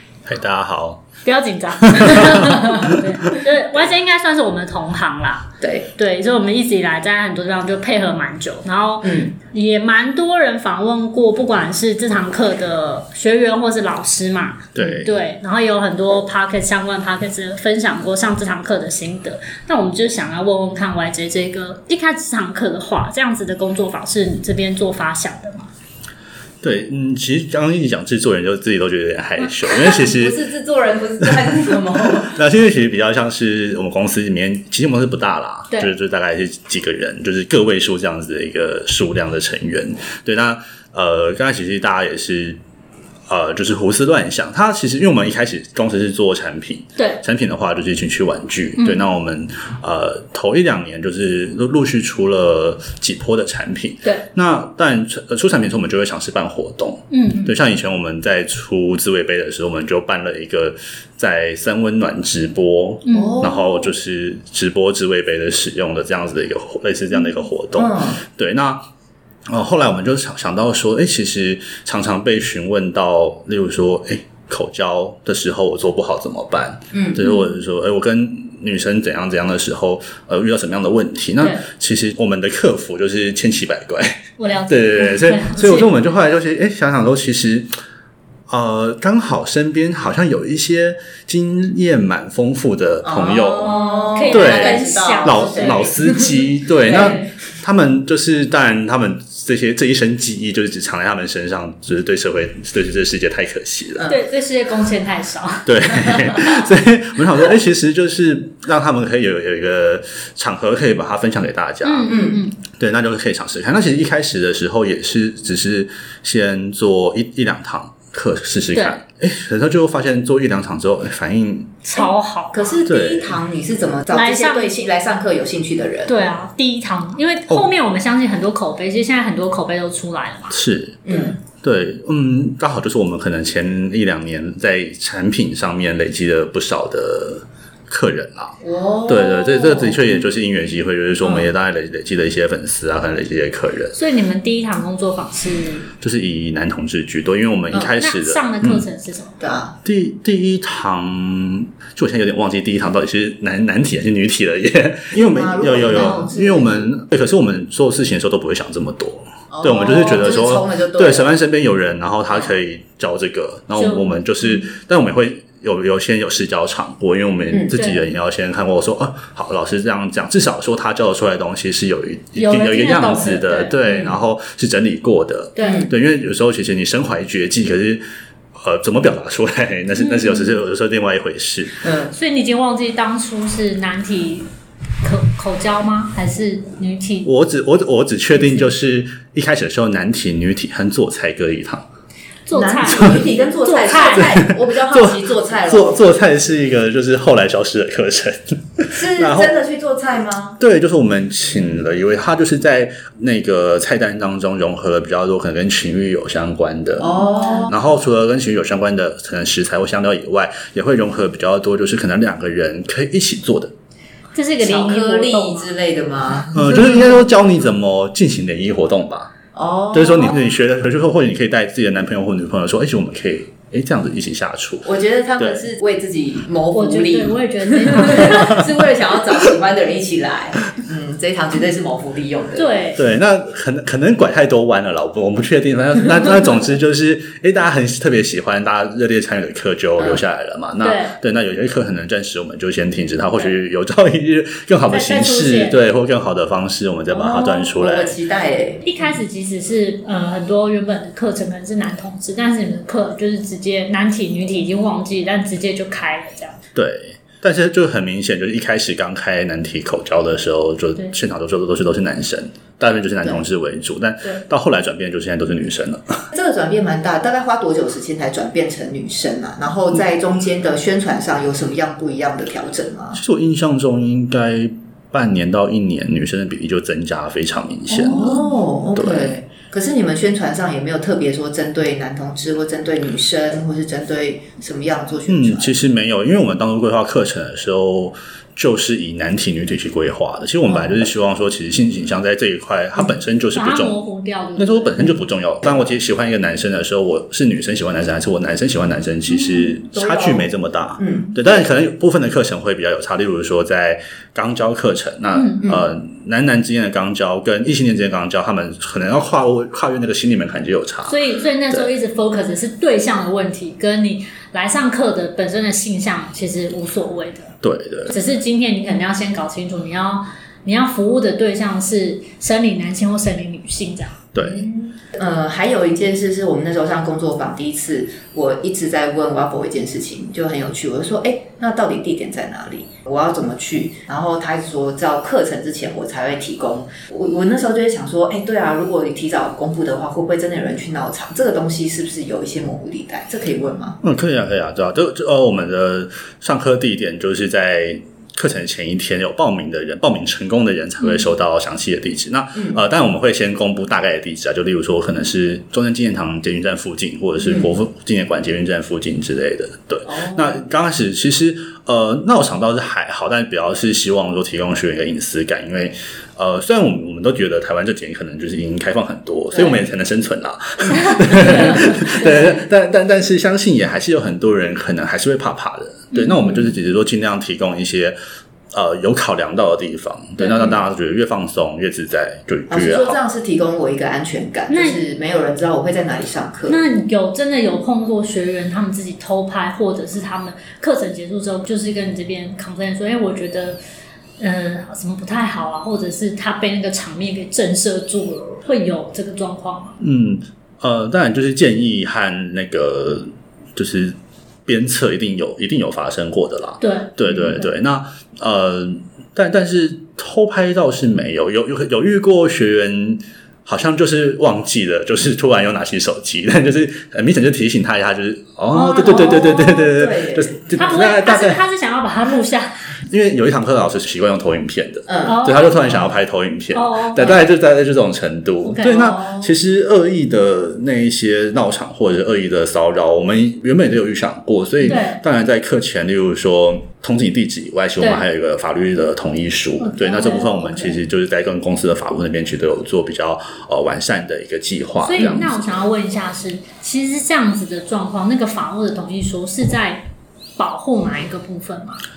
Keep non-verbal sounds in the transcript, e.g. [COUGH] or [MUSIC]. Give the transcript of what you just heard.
嗨，大家好，不要紧张。对，就是 YJ 应该算是我们的同行啦，对，对，所以我们一直以来在很多地方就配合蛮久，然后嗯也蛮多人访问过，不管是这堂课的学员或是老师嘛，嗯对，对，然后也有很多 p o c k e t 相关 p o c k e t 分享过上这堂课的心得。那我们就想要问问看 YJ 这个一开始这堂课的话，这样子的工作坊是你这边做发想的吗？对，嗯，其实刚刚一讲制作人，就自己都觉得有点害羞，因为其 [LAUGHS] 不实是制作人，不是还是什 [LAUGHS] 么？那现在其实比较像是我们公司里面，其实我们公司不大啦，对就是就大概是几个人，就是个位数这样子的一个数量的成员。对，那呃，刚开始其实大家也是。呃，就是胡思乱想。他其实，因为我们一开始公司是做产品，对，产品的话就是情趣玩具，嗯对。那我们呃头一两年就是陆陆续出了几波的产品，对，那但呃出产品的时候，我们就会尝试办活动，嗯，对，像以前我们在出自慰杯的时候，我们就办了一个在三温暖直播，哦嗯然后就是直播自慰杯的使用的这样子的一个活类似这样的一个活动，嗯，对，那呃后来我们就想想到说，哎，其实常常被询问到，例如说，哎，口交的时候我做不好怎么办？嗯就是或者是说，哎，我跟女生怎样怎样的时候，呃，遇到什么样的问题？那对其实我们的客服就是千奇百怪， [LAUGHS] 我了解。对对对，所对以所以我 [LAUGHS] 说我们就后来就是，哎，想想说其实。呃，刚好身边好像有一些经验蛮丰富的朋友，哦可以对来分享老对老司机，对， [LAUGHS] 对那他们就是当然，他们这些这一身技艺就是只藏在他们身上，就是对社会、对这个世界太可惜了。对，对世界贡献太少。对， [LAUGHS] 所以我们想说，哎、其实就是让他们可以有有一个场合，可以把它分享给大家。嗯嗯嗯，对，那就可以尝试看。那其实一开始的时候也是只是先做一一两堂课试试看，哎、然后就发现做一两场之后，哎诶反应超好。可是第对一堂你是怎么找来这些上对兴来上课有兴趣的人？对啊，第一堂，因为后面我们相信很多口碑，其实现在很多口碑都出来了嘛。是嗯，对，嗯，刚好就是我们可能前一两年在产品上面累积了不少的客人啦。哦，嗯对对，这这的确也就是因缘机会，就是说我们也大概累累积了一些粉丝啊，可能累积一些客人，所以你们第一堂工作坊是就是以男同志居多，因为我们一嗯开始那的、嗯上的课程是什么？对啊，第第一堂，就我现在有点忘记第一堂到底是男男体还是女体了耶， [LAUGHS] 因为我们啊如果有有男同有，志因为我们对，可是我们做事情的时候都不会想这么多，哦对，我们就是觉得就是说冲了就，对了对，沈曼身边有人，然后他可以教这个，然后就嗯我们就是，但我们也会有有先有试教场过，因为我们自己人也要先看过，说啊，好，老师这样讲，至少说他教得出来的东西是有一一有定人有一个听得懂样子的的，对嗯对，然后是整理过的，对，对，因为有时候其实你身怀绝技，可是。呃，怎么表达出来？那是那嗯是有时是有时候另外一回事。嗯，所以你已经忘记当初是男体口口交吗？还是女体？我只我我只确定就是一开始的时候，男体、女体和做菜各一堂。做菜男？女体跟做菜，做菜 [LAUGHS] 菜，我比较好奇做菜做了，做菜是一个就是后来消失的课程。是然后真的去做菜吗？对，就是我们请了一位，他就是在那个菜单当中融合了比较多可能跟情欲有相关的。哦，然后除了跟情欲有相关的可能食材或香料以外，也会融合比较多，就是可能两个人可以一起做的。这是一个巧联谊克活动力吗之类的吗？呃，就是应该说教你怎么进行联谊活动吧。哦，就是说你你学的，就是说或者你可以带自己的男朋友或女朋友说，哎，其实我们可以哎，这样子一起下厨。我觉得他们对是为自己谋我福觉利，得，我也觉得那 [LAUGHS] 种是为了想要找喜欢的人一起来。嗯，这一堂绝对是谋福利用的。，对，对，那可能可能拐太多弯了啦，我不我不确定。那那那 [LAUGHS] 总之就是，诶，大家很特别喜欢，大家热烈参与的课就留下来了嘛。那嗯对那有些课可能暂时我们就先停止它，或许有朝一日更好的形再再式，出现哦对，或更好的方式，我们再把它端出我来。我期待诶。一开始即使是呃很多原本的课程可能是男同志，但是你们的课就是直接男体女体已经忘记，但直接就开了这样。对。但是就很明显，就是一开始刚开难题口交的时候，就对现场都说都是都是男生，大部分就是男同志为主，但对到后来转变就现在都是女生了。这个转变蛮大，大概花多久时间才转变成女生啊？然后在中间的宣传上有什么样不一样的调整吗？其实我印象中应该半年到一年，女生的比例就增加非常明显。哦对，OK。可是你们宣传上也没有特别说针对男同志或针对女生，或是针对什么样做宣传？嗯，其实没有，因为我们当初规划课程的时候，就是以男体女体去规划的。其实我们本来就是希望说，其实性倾向在这一块，它本身就是不把它模重。糊掉，对不对那时候本身就不重要。当我其实喜欢一个男生的时候，我是女生喜欢男生，还是我男生喜欢男生，其实都有差距没这么大。嗯，对，当然可能有部分的课程会比较有差，例如说在肛交课程，那、呃男男之间的肛交跟异性恋之间的肛交，他们可能要跨过跨越那个心理门槛就有差。所以，所以那时候一直 focus 的是对象的问题，跟你来上课的本身的性向其实无所谓的。对对只是今天你可能要先搞清楚，你要你要服务的对象是生理男性或生理女性这样。对，呃，还有一件事是我们那时候上工作坊第一次，我一直在问 Waffle 一件事情，就很有趣。我就说，哎、那到底地点在哪里？我要怎么去？然后他说，到课程之前我才会提供。我我那时候就会想说，哎、对啊，如果你提早公布的话，会不会真的有人去闹场？这个东西是不是有一些模糊地带？这可以问吗？嗯，可以啊，可以啊，对啊，就就呃，我们的上课地点就是在。课程前一天有报名的人，报名成功的人才会收到详细的地址。那呃，但我们会先公布大概的地址啊，就例如说可能是中正纪念堂捷运站附近，或者是国父纪念馆捷运站附近之类的。对，哦那刚开始其实呃闹场倒是还好，但比较是希望说提供学员一个隐私感，因为呃虽然我们我们都觉得台湾这几年可能就是已经开放很多，所以我们也才能生 [LAUGHS] 存啦。对，但但但是相信也还是有很多人可能还是会怕怕的。对，那我们嗯就是只是说尽量提供一些。呃，有考量到的地方，对，那让大家觉得越放松越自在，就嗯老就实越说，这好。样是提供我一个安全感，就那是没有人知道我会在哪里上课。那有真的有碰过学员他们自己偷拍，或者是他们课程结束之后，就是跟你这边 complain 说，哎、我觉得。呃，什么不太好啊，或者是他被那个场面给震慑住了，会有这个状况吗？嗯，呃，当然就是建议和那个就是鞭策一定有一定有发生过的啦。对，对对对，那呃，但但是偷拍倒是没有，有有有遇过学员。好像就是忘记了，就是突然又拿起手机， [LAUGHS] 但就是很明显就提醒他一下，就是哦哦，对对对对对对对对就是就他不大会，概他大是概，他是想要把它录 [LAUGHS] 下，因为有一堂课老师习惯用投影片的，嗯，哦对，他就突然想要拍投影片，哦对，大概就大概就这种程度。 OK 对，哦那其实恶意的那一些闹场或者是恶意的骚扰，我们原本也都有预想过，所以对当然在课前，例如说通知你地址以外，其实我们对还有一个法律的同意书。嗯哦 OK 对，那这部分我们其实就是在跟公司的法务那边去都有做比较呃完善的一个计划，所这以，样那我子。想要问一下是，其实这样子的状况，那个法务的同意书是在保护哪一个部分吗？